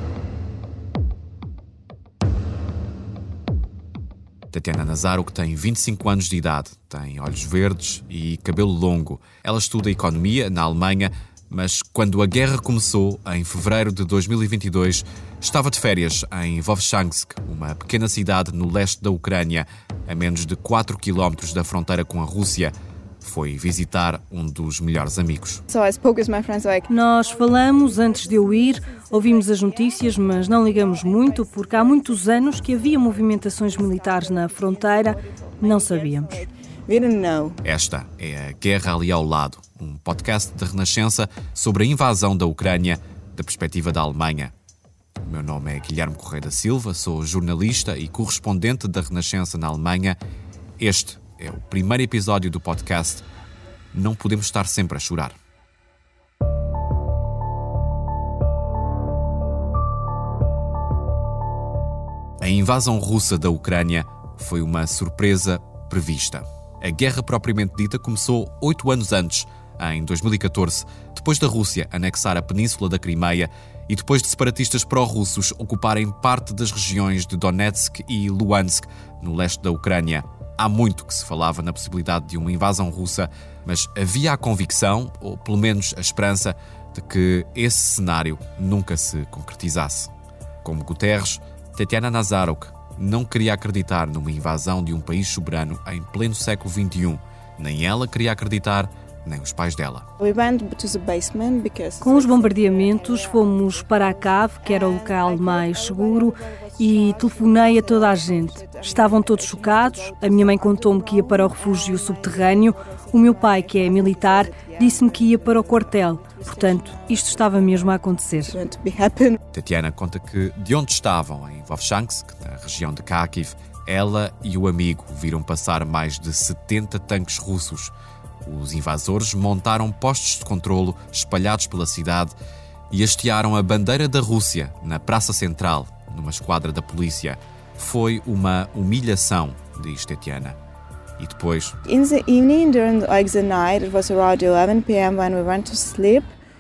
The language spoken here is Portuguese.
Tatiana Nazaro, que tem 25 anos de idade, tem olhos verdes e cabelo longo. Ela estuda economia na Alemanha, mas quando a guerra começou, em fevereiro de 2022, estava de férias em Vovchansk, uma pequena cidade no leste da Ucrânia, a menos de 4 quilómetros da fronteira com a Rússia. Foi visitar um dos melhores amigos. Nós falamos antes de eu ir, ouvimos as notícias, mas não ligamos muito porque há muitos anos que havia movimentações militares na fronteira, não sabíamos. Esta é a Guerra Ali ao Lado, um podcast de Renascença sobre a invasão da Ucrânia da perspectiva da Alemanha. O meu nome é Guilherme Correia da Silva, sou jornalista e correspondente da Renascença na Alemanha. Este é o primeiro episódio do podcast Não Podemos Estar Sempre a Chorar. A invasão russa da Ucrânia foi uma surpresa prevista. A guerra propriamente dita começou oito anos antes, em 2014, depois da Rússia anexar a península da Crimeia e depois de separatistas pró-russos ocuparem parte das regiões de Donetsk e Luhansk, no leste da Ucrânia. Há muito que se falava na possibilidade de uma invasão russa, mas havia a convicção, ou pelo menos a esperança, de que esse cenário nunca se concretizasse. Como Guterres, Tatiana Nazaruk não queria acreditar numa invasão de um país soberano em pleno século XXI. Nem ela queria acreditar, nem os pais dela. Com os bombardeamentos, fomos para a cave, que era o local mais seguro, e telefonei a toda a gente. Estavam todos chocados. A minha mãe contou-me que ia para o refúgio subterrâneo. O meu pai, que é militar, disse-me que ia para o quartel. Portanto, isto estava mesmo a acontecer. Tatiana conta que de onde estavam, em Vovchansk, na região de Kharkiv, Ela e o amigo viram passar mais de 70 tanques russos. Os invasores montaram postos de controlo espalhados pela cidade e hastearam a bandeira da Rússia na Praça Central, numa esquadra da polícia. Foi uma humilhação, diz Tetiana. E depois. In the evening, during like the night, it was around 11 p.m. when we went to sleep.